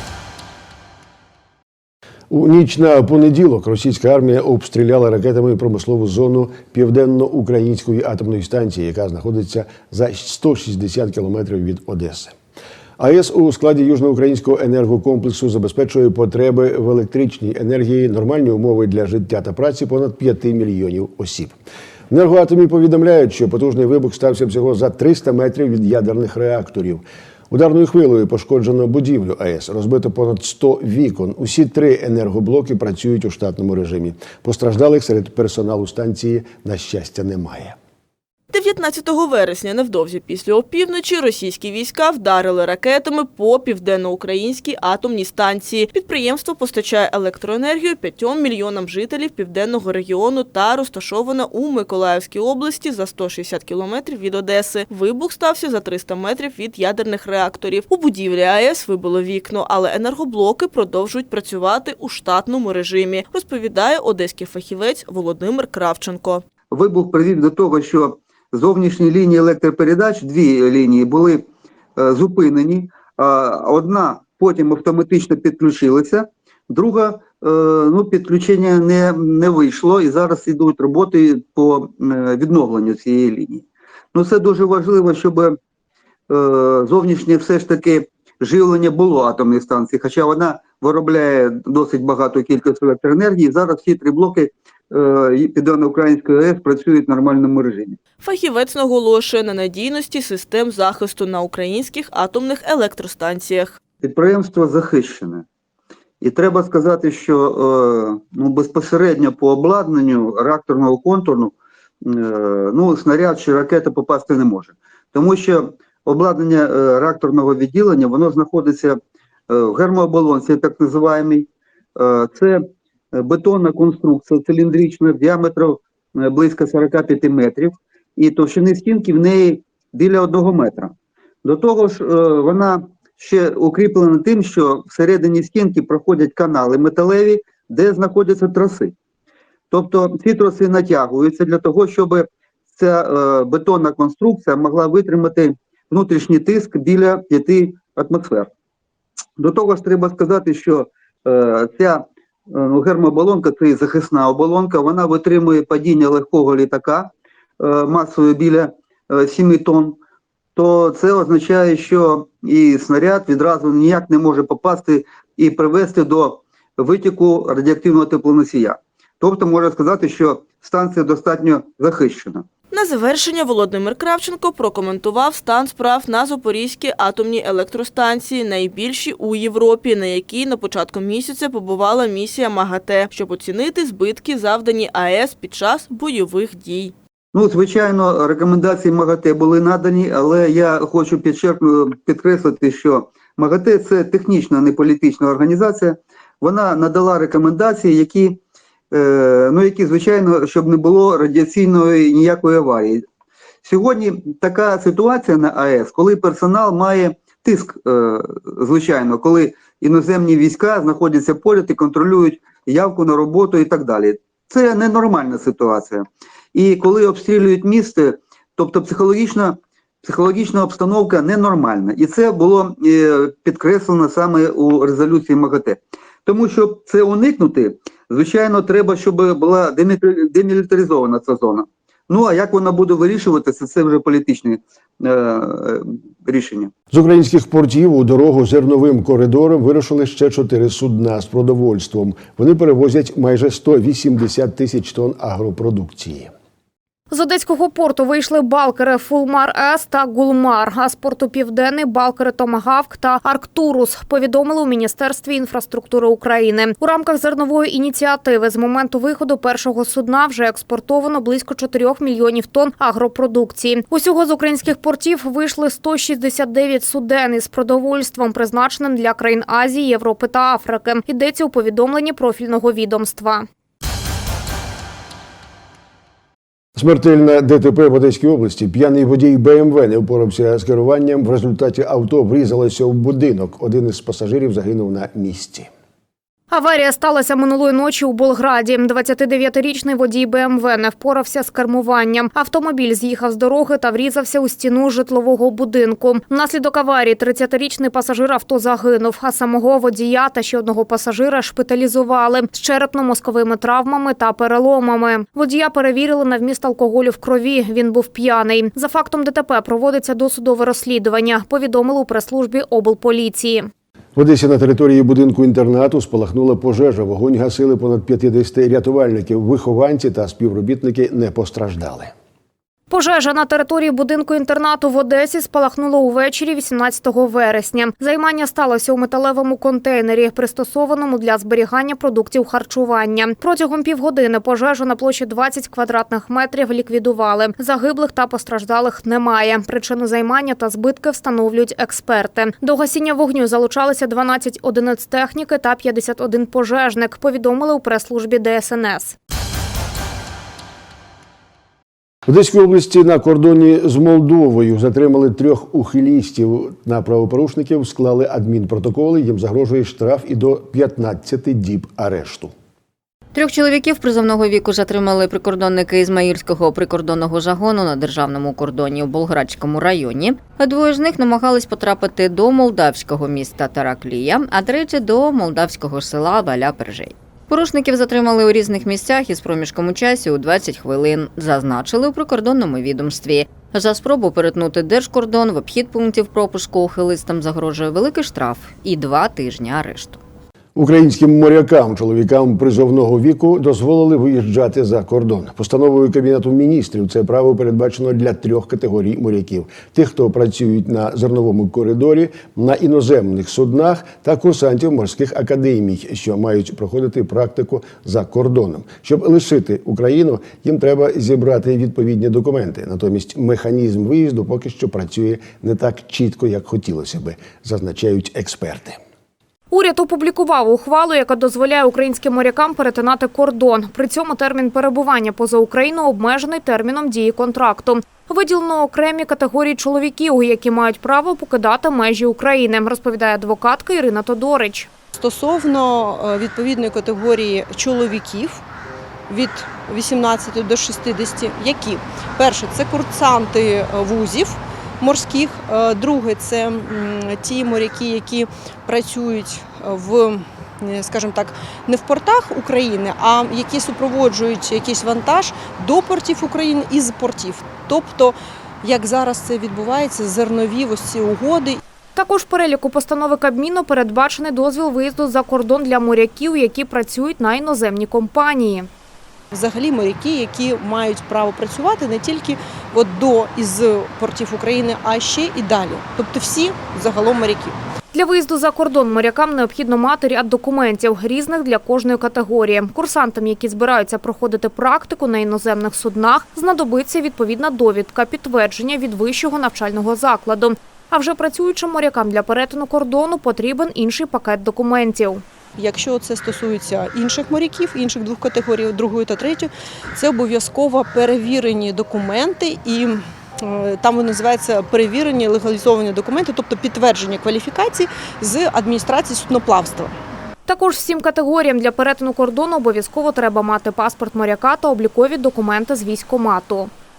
У ніч на понеділок російська армія обстріляла ракетами промислову зону південно-української атомної станції, яка знаходиться за 160 кілометрів від Одеси. АЕС у складі южноукраїнського енергокомплексу забезпечує потреби в електричній енергії, нормальні умови для життя та праці понад 5 мільйонів осіб. Енергоатомі повідомляють, що потужний вибух стався всього за 300 метрів від ядерних реакторів. Ударною хвилою пошкоджено будівлю АЕС, розбито понад 100 вікон. Усі три енергоблоки працюють у штатному режимі. Постраждалих серед персоналу станції на щастя немає. 19 вересня, невдовзі після опівночі, російські війська вдарили ракетами по південноукраїнській атомній станції. Підприємство постачає електроенергію 5 мільйонам жителів південного регіону та розташоване у Миколаївській області за 160 кілометрів від Одеси. Вибух стався за 300 метрів від ядерних реакторів. У будівлі АЕС вибило вікно, але енергоблоки продовжують працювати у штатному режимі, розповідає одеський фахівець Володимир Кравченко. Вибух привів до того, що зовнішні лінії електропередач, дві лінії, були е, зупинені. А одна потім автоматично підключилася, друга е, ну, підключення не, не вийшло, і зараз йдуть роботи по е, відновленню цієї лінії. Ну, це дуже важливо, щоб е, зовнішнє все ж таки живлення було атомної станції, хоча вона виробляє досить багато кількість електроенергії. Зараз всі три блоки е, Південно-Української АЕС працюють в нормальному режимі. Фахівець наголошує на надійності систем захисту на українських атомних електростанціях. Підприємство захищене. І треба сказати, що е, ну, безпосередньо по обладнанню реакторного контуру е, ну, снаряд чи ракета попасти не може. Тому що обладнання е, реакторного відділення воно знаходиться е, в гермооболонці, так називаємій. Е, це бетонна конструкція циліндрична діаметром е, близько 45 метрів, і товщини стінки в неї біля 1 метра. До того ж, е, вона ще укріплена тим, що всередині стінки проходять канали металеві, де знаходяться троси. Тобто ці троси натягуються для того, щоб ця е, бетонна конструкція могла витримати внутрішній тиск біля 5 атмосфер. До того ж, треба сказати, що е, ця е, ну, гермооболонка, це захисна оболонка, вона витримує падіння легкого літака е, масою біля е, 7 тонн то це означає, що і снаряд відразу ніяк не може попасти і привести до витіку радіоактивного теплоносія. Тобто можна сказати, що станція достатньо захищена. На завершення Володимир Кравченко прокоментував стан справ на Запорізькій атомній електростанції, найбільшій у Європі, на якій на початку місяця побувала місія МАГАТЕ, щоб оцінити збитки, завдані АЕС під час бойових дій. Ну, звичайно, рекомендації МАГАТЕ були надані, але я хочу підкреслити, що МАГАТЕ це технічна, не політична організація. Вона надала рекомендації, які, ну, які, звичайно, щоб не було радіаційної ніякої аварії. Сьогодні така ситуація на АЕС, коли персонал має тиск, е, звичайно, коли іноземні війська знаходяться поряд і контролюють явку на роботу і так далі. Це ненормальна ситуація. І коли обстрілюють місто, тобто психологічна, психологічна обстановка ненормальна. І це було е, підкреслено саме у резолюції МАГАТЕ. Тому щоб це уникнути, звичайно, треба, щоб була демі- демілітаризована ця зона. Ну а як вона буде вирішуватися, це вже політичне е, рішення. З українських портів у дорогу зерновим коридором вирушили ще чотири судна з продовольством. Вони перевозять майже 180 тисяч тонн агропродукції. З одеського порту вийшли балкери Фулмар С та Гулмар. А з порту Південний балкери Томагавк та Арктурус повідомили у міністерстві інфраструктури України. У рамках зернової ініціативи з моменту виходу першого судна вже експортовано близько 4 мільйонів тонн агропродукції. Усього з українських портів вийшли 169 суден із продовольством, призначеним для країн Азії, Європи та Африки. Йдеться у повідомленні профільного відомства. Смертельне ДТП в Одеській області. П'яний водій БМВ не впорався з керуванням. В результаті авто врізалося в будинок. Один із пасажирів загинув на місці. Аварія сталася минулої ночі у Болграді. 29-річний водій БМВ не впорався з кермуванням. Автомобіль з'їхав з дороги та врізався у стіну житлового будинку. Внаслідок аварії 30-річний пасажир авто загинув, а самого водія та ще одного пасажира шпиталізували з черепно-мозковими травмами та переломами. Водія перевірили на вміст алкоголю в крові. Він був п'яний. За фактом ДТП проводиться досудове розслідування. Повідомили у прес-службі облполіції. В Одесі на території будинку інтернату спалахнула пожежа. Вогонь гасили понад 50 рятувальників. Вихованці та співробітники не постраждали. Пожежа на території будинку інтернату в Одесі спалахнула увечері 18 вересня. Займання сталося у металевому контейнері, пристосованому для зберігання продуктів харчування. Протягом півгодини пожежу на площі 20 квадратних метрів ліквідували. Загиблих та постраждалих немає. Причину займання та збитки встановлюють експерти. До гасіння вогню залучалися 12 одиниць техніки та 51 пожежник. Повідомили у прес-службі ДСНС. В Одеській області на кордоні з Молдовою затримали трьох ухилістів. На правопорушників склали адмінпротоколи. Їм загрожує штраф і до 15 діб арешту. Трьох чоловіків призовного віку затримали прикордонники Ізмаїльського прикордонного загону на державному кордоні у Болградському районі. А двоє з них намагались потрапити до молдавського міста Тараклія, а третє до молдавського села Валя Пержей. Порушників затримали у різних місцях із проміжком у часі у 20 хвилин. Зазначили у прикордонному відомстві. За спробу перетнути держкордон в обхід пунктів пропуску ухилистам загрожує великий штраф і два тижні арешту. Українським морякам, чоловікам призовного віку, дозволили виїжджати за кордон. Постановою Кабінету міністрів це право передбачено для трьох категорій моряків: тих, хто працюють на зерновому коридорі, на іноземних суднах та курсантів морських академій, що мають проходити практику за кордоном. Щоб лишити Україну, їм треба зібрати відповідні документи. Натомість механізм виїзду поки що працює не так чітко, як хотілося би, зазначають експерти. Уряд опублікував ухвалу, яка дозволяє українським морякам перетинати кордон. При цьому термін перебування поза Україною обмежений терміном дії контракту. Виділено окремі категорії чоловіків, які мають право покидати межі України, розповідає адвокатка Ірина Тодорич. Стосовно е, відповідної категорії чоловіків від 18 до 60, які перше це курсанти е, вузів морських, е, друге це ті моряки, які працюють в, е, скажімо так, не в портах України, а які супроводжують якийсь вантаж до портів України і з портів. Тобто, як зараз це відбувається, зернові ось ці угоди Також в переліку постанови Кабміну передбачений дозвіл виїзду за кордон для моряків, які працюють на іноземні компанії. Взагалі моряки, які мають право працювати не тільки от до із портів України, а ще і далі. Тобто всі загалом моряки. Для виїзду за кордон морякам необхідно мати ряд документів різних для кожної категорії. Курсантам, які збираються проходити практику на іноземних суднах, знадобиться відповідна довідка підтвердження від вищого навчального закладу. А вже працюючим морякам для перетину кордону потрібен інший пакет документів. Якщо це стосується інших моряків, інших двох категорій, другої та третьої, це обов'язково перевірені документи і. е, Там вони називаються перевірені легалізовані документи, тобто підтвердження кваліфікацій з адміністрації судноплавства. Також всім категоріям для перетину кордону обов'язково треба мати паспорт моряка та облікові документи з військкомату.